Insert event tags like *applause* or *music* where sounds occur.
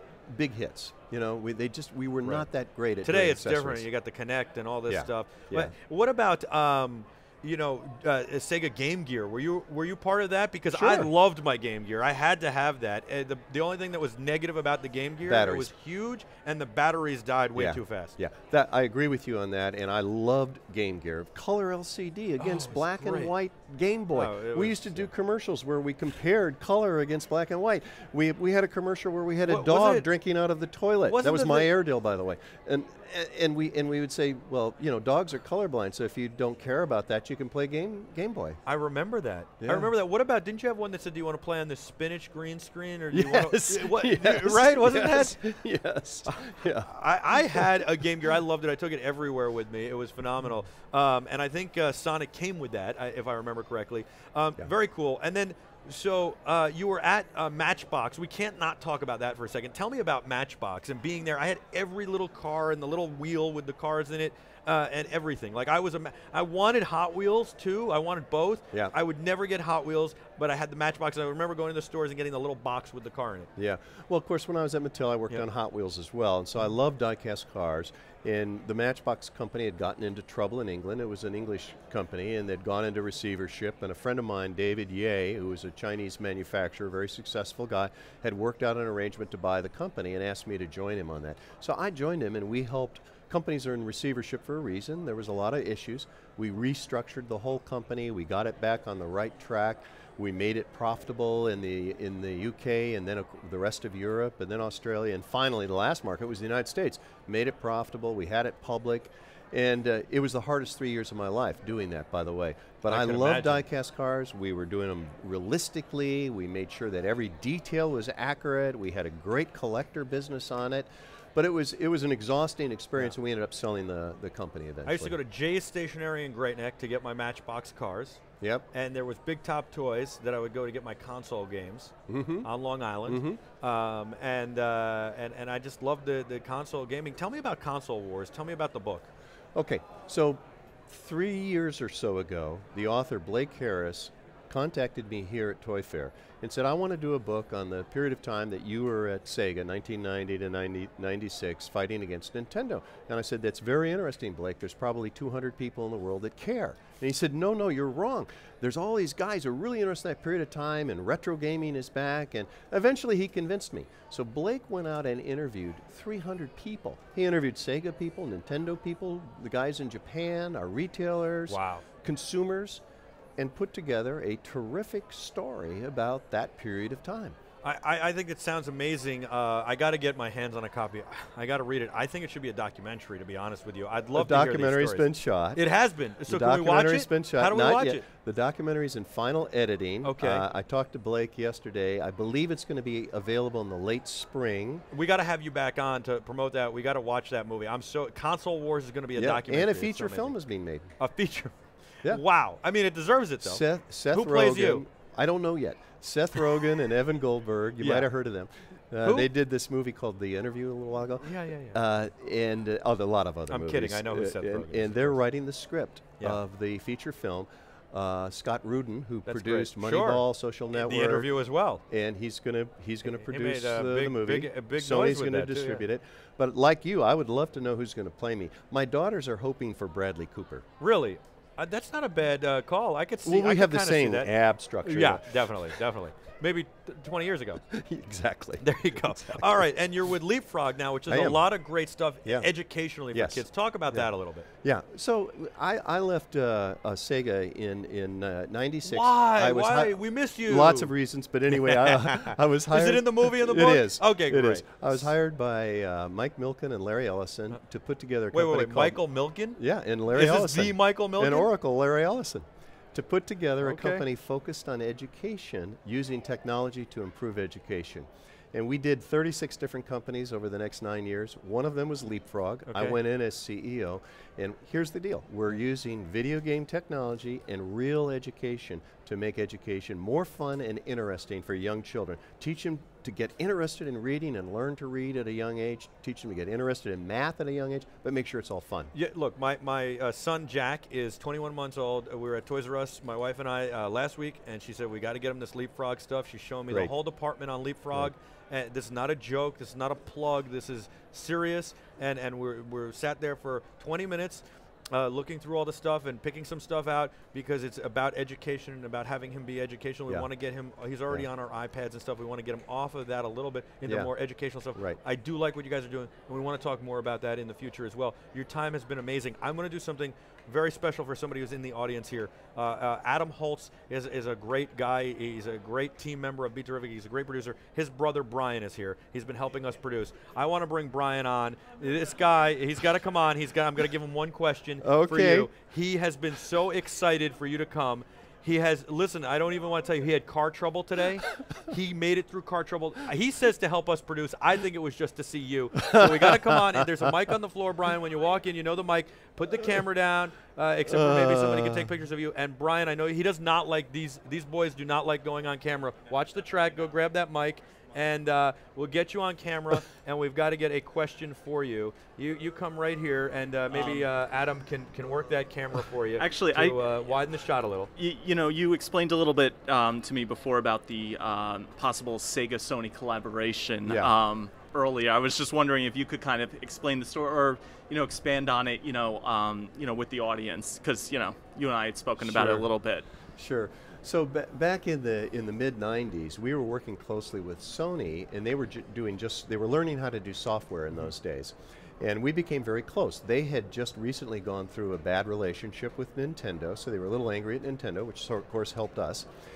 big hits. You know, we, they just we were Right. not that great at Today it's different. You got the Kinect and all this Yeah. stuff. Yeah. But what about um, you know uh, Sega Game Gear? Were you were you part of that? Because I loved my Game Gear. I had to have that. Uh, the the only thing that was negative about the Game Gear Batteries. was huge and the batteries died way yeah. too fast. Yeah, that I agree with you on that, and I loved Game Gear. Color LCD against Oh, black great. and white Game Boy. Oh, we was- used to do yeah. commercials where we compared color against black and white. We, we had a commercial where we had a dog drinking out of the toilet. wasn't That was my Airedale, by the way. And and we and we would say, well, you know, dogs are colorblind, so if you don't care about that, you you can play Game Game Boy. I remember that. Yeah. I remember that. What about? Didn't you have one that said, "Do you want to play on the spinach green screen?" Or do you Yes, want *laughs* to, what, yes, *laughs* right? Wasn't yes, that? Yes. yeah. *laughs* I, I had a Game Gear. I loved it. I took it everywhere with me. It was phenomenal. Um, and I think uh, Sonic came with that, if I remember correctly. Um, Yeah. Very cool. And then, so uh, you were at uh, Matchbox. We can't not talk about that for a second. Tell me about Matchbox and being there. I had every little car and the little wheel with the cars in it. Uh, and everything. Like I was a, ma- I wanted Hot Wheels too. I wanted both. Yeah. I would never get Hot Wheels, but I had the Matchbox. And I remember going to the stores and getting the little box with the car in it. Yeah. Well, of course, when I was at Mattel, I worked Yeah. on Hot Wheels as well, and so I loved diecast cars. And the Matchbox company had gotten into trouble in England. It was an English company, and they'd gone into receivership. And a friend of mine, David Yeh, who was a Chinese manufacturer, very successful guy, had worked out an arrangement to buy the company and asked me to join him on that. So I joined him, and we helped. Companies are in receivership for a reason. There was a lot of issues. We restructured the whole company. We got it back on the right track. We made it profitable in the in the UK and then the rest of Europe and then Australia and finally the last market was the United States. Made it profitable. We had it public, and uh, it was the hardest three years of my life doing that. By the way, but I I, love diecast cars. We were doing them realistically. We made sure that every detail was accurate. We had a great collector business on it. But it was it was an exhausting experience, and we ended up selling the, the company eventually. I used to go to Jay's Stationery in Great Neck to get my Matchbox cars. Yep. and there was Big Top Toys that I would go to get my console games Mm-hmm. on Long Island, um, and, uh, and and I just loved the the console gaming. Tell me about Console Wars. Tell me about the book. Okay, so three years or so ago, the author Blake Harris contacted me here at Toy Fair and said, I want to do a book on the period of time that you were at Sega, 1990 to 90, 96, fighting against Nintendo. And I said, That's very interesting, Blake. There's probably 200 people in the world that care. And he said, No, no, you're wrong. There's all these guys who are really interested in that period of time, and retro gaming is back. And eventually he convinced me. So Blake went out and interviewed 300 people. He interviewed Sega people, Nintendo people, the guys in Japan, our retailers, Wow. consumers, and put together a terrific story about that period of time. I, I, think it sounds amazing. Uh, I got to get my hands on a copy. *sighs* I got to read it. I think it should be a documentary, to be honest with you. I'd love the to hear documentary's stories. been shot. It has been. So the can we watch documentary's it? been shot. How do we Not watch yet. it? The documentary's in final editing. Okay. Uh, I talked to Blake yesterday. I believe it's going to be available in the late spring. We got to have you back on to promote that. We got to watch that movie. I'm so Console Wars is going to be a Yeah, documentary. and a It's so feature film is being made. A feature. Yeah. Wow. I mean, it deserves it though. Seth, Seth Who Rogen. plays you? I don't know yet. Seth Rogen and Evan Goldberg. You Yeah. might have heard of them. Uh? They did this movie called The Interview a little while ago. Yeah, yeah, yeah. Uh, and uh, oh, a lot of other I'm movies. kidding. I know who Uh, Seth and, Rogen is, And they're writing the script Yeah. of the feature film. Uh, Scott Rudin, who That's produced great. Sure. Moneyball, Social Network. the interview as well. and he's gonna he's gonna He produce uh, big- the movie. big- a big Sony's gonna that too, yeah. distribute it. But like you, I would love to know who's going to play me. My daughters are hoping for Bradley Cooper. Really, uh, that's not a bad uh, call. I could see. well, we could have the same ab structure. Yeah, definitely, definitely. Maybe t- 20 years ago. *laughs* exactly. There you go. All right, and you're with Leapfrog now, which is a lot of great stuff Yeah. educationally Yes. for kids. Talk about Yeah. that a little bit. Yeah. So I, I left uh, uh, Sega in in uh, '96. Why? I was Why? we missed you. Lots of reasons, but anyway, I, *laughs* *laughs* I was hired. Is it in the movie in the book? is. Okay, It is. great. I was hired by uh, Mike Milken and Larry Ellison to put together a Wait, company wait, wait. Michael Milken? Yeah, and Larry Is this Ellison. the Michael Milken? And Oracle, Larry Ellison. To put together Okay. a company focused on education using technology to improve education. And we did 36 different companies over the next nine years. One of them was Leapfrog. I went in as CEO. And here's the deal we're using video game technology and real education to make education more fun and interesting for young children. Teach them to get interested in reading and learn to read at a young age. Teach them to get interested in math at a young age, but make sure it's all fun. Yeah, look, my, my uh, son Jack is 21 months old. Uh, We were at Toys R Us, my wife and I, uh, last week, and she said we got to get him this Leapfrog stuff. She's showing me the whole department on Leapfrog. And this is not a joke. This is not a plug. This is serious. And and we're we're sat there for 20 minutes. Uh, looking through all the stuff and picking some stuff out because it's about education and about having him be educational. We Yeah. want to get him. uh, He's already Yeah. on our iPads and stuff. We want to get him off of that a little bit into Yeah. more educational stuff. Right. I do like what you guys are doing, and we want to talk more about that in the future as well. Your time has been amazing. I'm going to do something very special for somebody who's in the audience here. Uh, uh, Adam Holtz is, is a great guy. He's a great team member of Be Terrific. He's a great producer. His brother Brian is here. He's been helping us produce. I want to bring Brian on. This guy, he's got to come on. He's got. I'm going to give him one question for you. He has been so excited for you to come. He has, listen, I don't even want to tell you, he had car trouble today. *laughs* he made it through car trouble. He says to help us produce. I think it was just to see you. So we got to come on. And there's a mic on the floor, Brian. When you walk in, you know the mic. Put the camera down, uh, except for maybe somebody can take pictures of you. And Brian, I know he does not like these, these boys do not like going on camera. Watch the track, go grab that mic. And uh, we'll get you on camera, *laughs* and we've got to get a question for you. You you come right here, and uh, maybe uh, Adam can, can work that camera for you. Actually, to, I- uh, widen the shot a little. You, you know, you explained a little bit um, to me before about the um, possible Sega Sony collaboration Yeah. um, earlier. I was just wondering if you could kind of explain the story or you know expand on it. You know, um, you know, with the audience because you know you and I had spoken about it a little bit. Sure. So ba- back in the in the mid '90s, we were working closely with Sony, and they were doing just they were learning how to do software in those days, and we became very close. They had just recently gone through a bad relationship with Nintendo, so they were a little angry at Nintendo, which of course helped us.